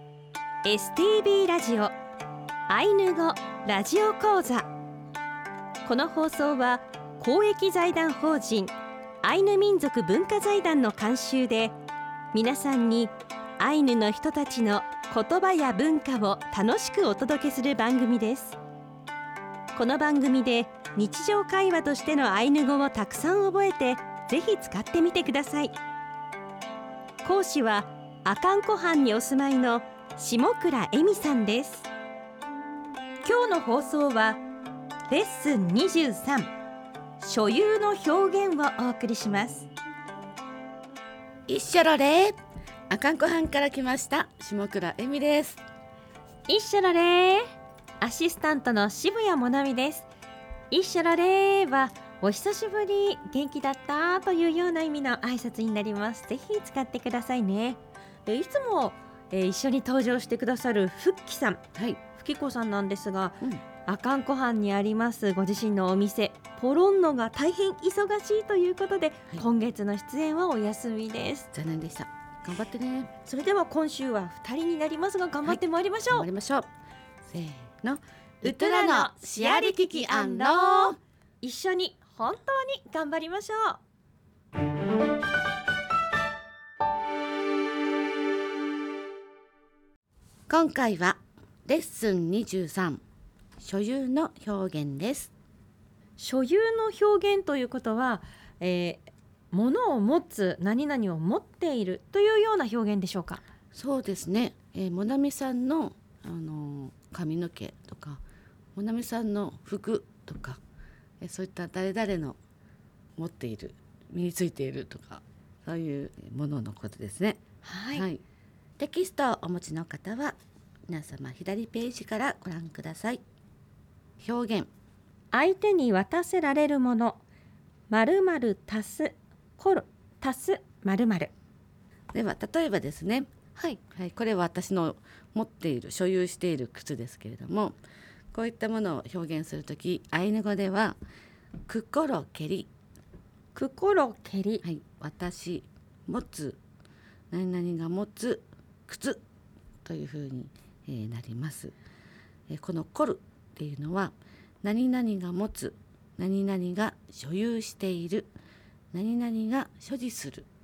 STB ラジオアイヌ語ラジオ講座この放送は公益財団法人アイヌ民族文化財団の監修で皆さんにアイヌの人たちの言葉や文化を楽しくお届けする番組ですこの番組で日常会話としてのアイヌ語をたくさん覚えてぜひ使ってみてください講師は阿寒湖畔にお住まいの下倉恵美さんです今日の放送はレッスン23所有の表現をお送りします一緒ろれあかんこはんから来ました下倉恵美です一緒のれアシスタントの渋谷もなみです一緒のれはお久しぶり元気だったというような意味の挨拶になりますぜひ使ってくださいねでいつも、えー一緒に登場してくださるふっきさんはい、ふきこさんなんですがうん、阿寒湖畔にありますご自身のお店ポロンノが大変忙しいということで、い今月の出演はお休みです残念でした頑張ってねそれでは今週は二人になりますが頑張ってまいりましょう、頑張りましょうせーのウトラのシアリキキアンロー一緒に本当に頑張りましょう今回はレッスン23所有の表現です所有の表現ということは、えー、物を持つ何々を持っているというような表現でしょうかそうですね、えー、もなみさんの、あのー髪の毛とかもなみさんの服とか、えーそういった誰々の持っている身についているとかそういうもののことですね、はテキストをお持ちの方は皆様左ページからご覧ください表現相手に渡せられるもの〇〇足すコロ足す〇〇では例えばですねはいはい、これは私の持っている所有している靴ですけれどもこういったものを表現するときアイヌ語では「くころけりくころけ」りはい「私持つ」「何々が持つ靴」というふうに、えーなります。えーこの「こる」っていうのは「何々が持つ」「何々が所有している」「何々が所持する」